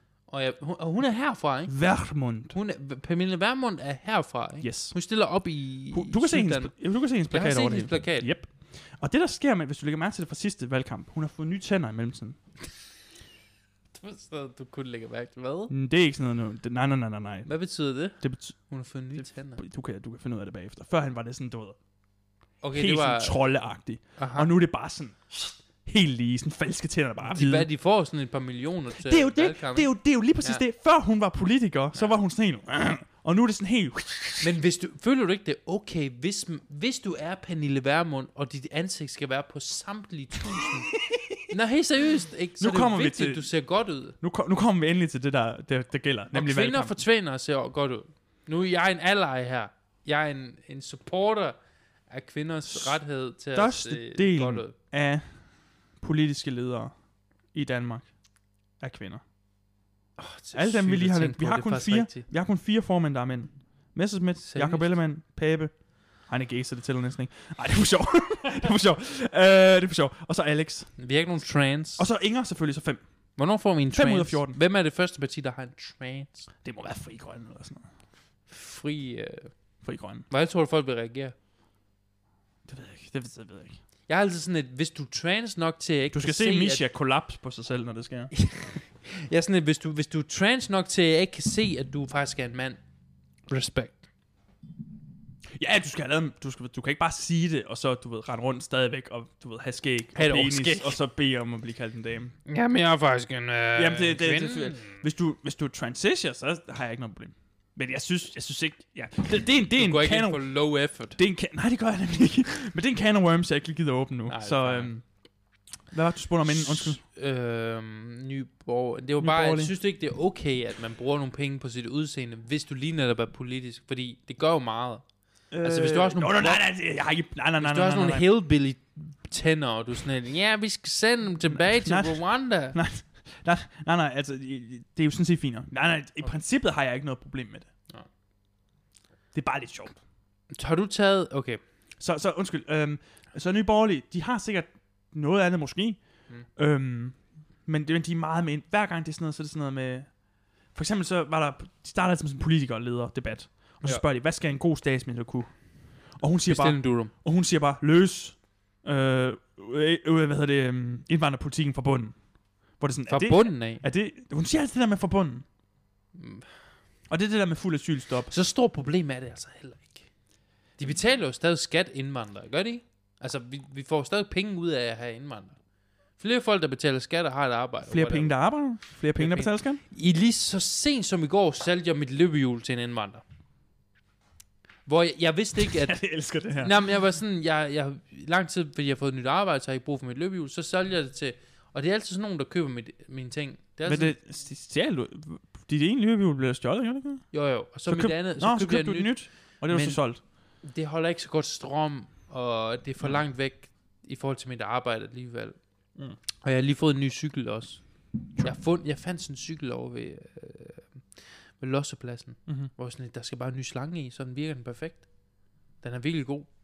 og, jeg, hun, og hun er herfra, ikke? Vermund. Hun er, Pernille Vermund er herfra, ikke? Yes. Hun stiller op i Hun- Du kan, se hendes, Syddanmark. ja, du kan se hendes Jeg plakat har set over det hendes hele. plakat. Yep. Og det, der sker med, hvis du lægger mærke til det fra sidste valgkamp, hun har fået nye tænder i mellemtiden. Så du kunne lægge mærke til hvad? Mm, Det er ikke sådan noget, nu. Det- nej, nej, nej, nej, nej. Hvad betyder det? Det betyder, Hun har fået nye tænder. du kan, du kan finde ud af det bagefter. Før han var det sådan, du ved, Okay, helt det var... sådan troldeagtigt. Aha. Og nu er det bare sådan, helt lige, sådan falske tænder, der bare er De, hvad, hvide. de får sådan et par millioner til Det er jo det, valgkampen. det er jo, det er jo lige præcis ja. Ja. det. Før hun var politiker, ja. så Ja. var hun sådan helt, og nu er det sådan helt, Men hvis du, føler du ikke det er okay, hvis, hvis du er Pernille Vermund, og dit ansigt skal være på samtlige tusind? Nå, helt seriøst, ikke? Så Nu det er jo kommer vi vigtigt, til- at du ser godt ud. nu, kom, nu kommer vi endelig til det, der, der, der gælder, nemlig og kvinder valgkampen. fortvinder og ser godt ud. Nu er jeg en ally her. Jeg er en, en supporter af kvinders rettighed til at se Størstedelen godt ud. af politiske ledere i Danmark er kvinder. Oh, det er Alle dem, vi sygt lige at har tænke lidt- på, vi har det er kun faktisk fire. rigtigt. Vi har kun fire formænd, der er mænd. Messerschmidt, Seriøst? Jakob Ellemann, Pape. Han er gay, så det tæller næsten ikke. Nej, det er for sjov. det er for sjov. Uh, det er for sjov. Og så Alex. Vi har ikke nogen trans. Og så Inger selvfølgelig, så fem. Hvornår får vi en Fem trans? ud af 14. Hvem er det første parti, der har en trans? Det må være fri grønne eller sådan noget. Fri... Øh... Fri grønne. Hvordan tror du, folk vil reagere? Det ved jeg ikke. Det, det ved jeg ikke. Jeg er altid sådan et, hvis du er trans nok til at jeg ikke Du skal kan se At, Misha kollapse på sig selv, når det sker. jeg er sådan et, hvis du, hvis du er trans nok til at jeg ikke kan se, at du faktisk er en mand. Respekt. Ja, du skal have lavet, en- du, skal, du kan ikke bare sige det, og så, du ved, rende rundt stadigvæk, og du ved, have skæg og Ha' et penis, overskæg. og så bede om at blive kaldt en dame. Jamen, jeg er faktisk en øh, Jamen, det, det, det, kvinde. det, hvis, du, hvis du er transition, så har jeg ikke noget problem. Men jeg synes, jeg synes ikke... Ja. Det, det, er en, det er Du går en ikke ind for canon... low effort. Det er en kan, nej, det gør jeg nemlig ikke. Men det er en can of worms, jeg ikke lige gider åbne nu. Nej, så, fair. øhm, Hvad var det, du spurgte om inden? Undskyld. Øhm, Nyborg. Det var Nye bare, jeg Borgerlige. synes du ikke, det er okay, at man bruger nogle penge på sit udseende, hvis du lige netop er politisk? Fordi det gør jo meget. Altså, hvis du også nogle- Nå, nej, nej, nej, jeg har ikke... Nej, nej, nej, Hvis du nej, har nej, sådan nej, nogle hillbilly tænder, og du er sådan en, ja, vi skal sende dem tilbage til Nej. Rwanda. Nej, nej, nej, nej, altså, i- det er jo sådan set fint nok. Nej, nej, i princippet har jeg ikke noget problem med det. Nej. Det er bare lidt sjovt. Har du taget... Okay. Så, så undskyld, øhm, så Nye Borgerlige, de har sikkert noget andet måske, Mm. mm. øhm, men, det- men de er meget med, ind. hver gang det er sådan noget, så er det sådan noget med, for eksempel så var der, de starter altid med sådan en politikerleder-debat, og så Ja. spørger de, hvad skal en god statsminister kunne? Og hun siger Bestil bare, en durum. og hun siger bare løs, øh, øh, øh, hvad hedder det, øh, indvandrerpolitikken fra bunden. Hvor det sådan, Fra er det, bunden af. er det, hun siger altid det der med fra bunden, Mm. og det er det der med fuld asylstop. Så stort problem er det altså heller ikke. De betaler jo stadig skat indvandrere, gør de ikke? Altså, vi, vi får stadig penge ud af at have indvandrere. Flere folk, der betaler skat og har et arbejde. Flere whatever. penge, der arbejder, flere penge, der penge. betaler skat. I lige så sent som i går solgte jeg mit løbehjul til en indvandrer. Hvor jeg, jeg vidste ikke, at... Jeg elsker det her. Nej, men jeg var sådan, jeg, jeg, i lang tid, fordi jeg har fået et nyt arbejde, så har jeg ikke brug for mit løbehjul, så solgte jeg det til... Og det er altid sådan nogen, der køber mit, mine ting. Det er Men altid, det, stjal du? Dit ene løbehjul blev stjålet, gjorde det ikke? Jo, jo. Og så, så mit køb- andet, Nå, så, så købte jeg købte du et et nyt. nyt, og det var Men- så solgt. Det holder ikke så godt strøm, og det er for langt væk i forhold til mit arbejde alligevel. Mm. Mm. Og jeg har lige fået en ny cykel også. Jeg, fund, jeg fandt sådan en cykel over ved, øh, ved lossepladsen. Mm-hmm. Hvor sådan, lidt, der skal bare en ny slange i, så den virker den perfekt. Den er virkelig god.